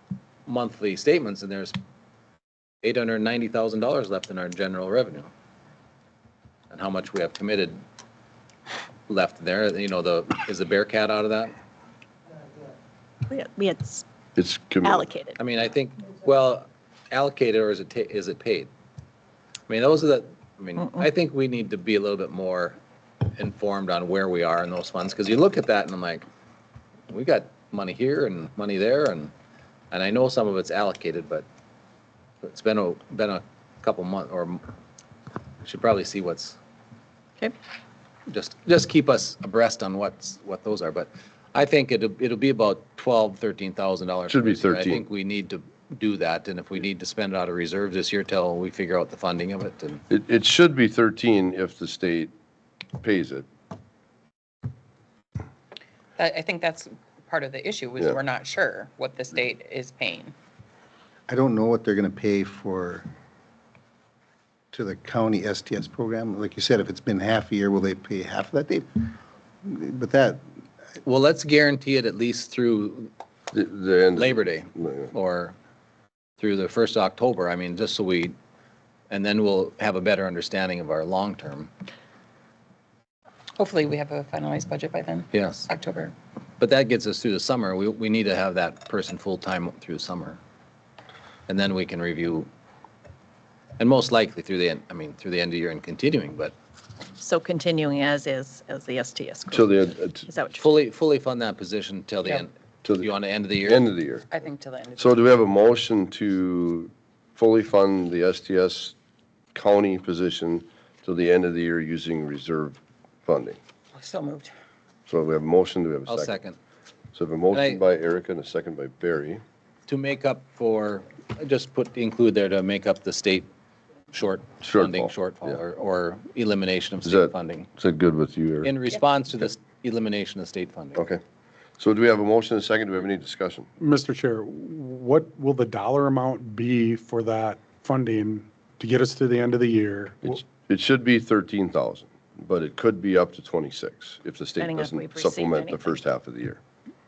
monthly statements and there's eight hundred and ninety thousand dollars left in our general revenue. And how much we have committed left there, you know, the, is the Bearcat out of that? We had- We had s- It's committed. allocated. I mean, I think, well, allocated or is it, ta- is it paid? I mean, those are the, I mean, I think we need to be a little bit more informed on where we are in those funds, because you look at that and I'm like, we got money here and money there and, and I know some of it's allocated, but it's been a, been a couple month or m- should probably see what's, Okay. just, just keep us abreast on what's, what those are, but I think it'll, it'll be about twelve, thirteen thousand dollars. Should be I 13. think we need to do that, and if we need to spend it out of reserves this year till we figure out the funding of it, and It, it should be 13 if the state pays it. I, I think that's part of the issue, is Yeah. we're not sure what the state is paying. I don't know what they're going to pay for, to the county STS program. Like you said, if it's been half a year, will they pay half of that? They, but that, well, let's guarantee it at least through The- The end. Labor Day or through the first October, I mean, just so we, and then we'll have a better understanding of our long-term, Hopefully, we have a finalized budget by then, yes. October. But that gets us through the summer. We, we need to have that person full-time through summer. And then we can review, and most likely through the end, I mean, through the end of year and continuing, but So continuing as is, as the STS Till group. the end, uh, Is that what you're, fully, fully fund that position till the Yep. end, Till the- you want to end of the t- year? end of the year. I think till the end of So do we have a motion to fully fund the STS county position till the end of the year using reserve funding? the, so moved. So we have a motion, do we have a 2nd I'll second. So we have a motion And by Erica and a second by Barry. To make up for, just put, include there to make up the state short funding Shortfall, shortfall yeah. or, or elimination of Is state that- funding Is that good with you, Erica? in response to this elimination of state funding. Okay. So do we have a motion and a second? Do we have any discussion? Mr. Chair, what will the dollar amount be for that funding to get us to the end of the year? It's- It should be 13,000, but it could be up to 26 if the state Depending on if we've doesn't received supplement the anything. first half of the year.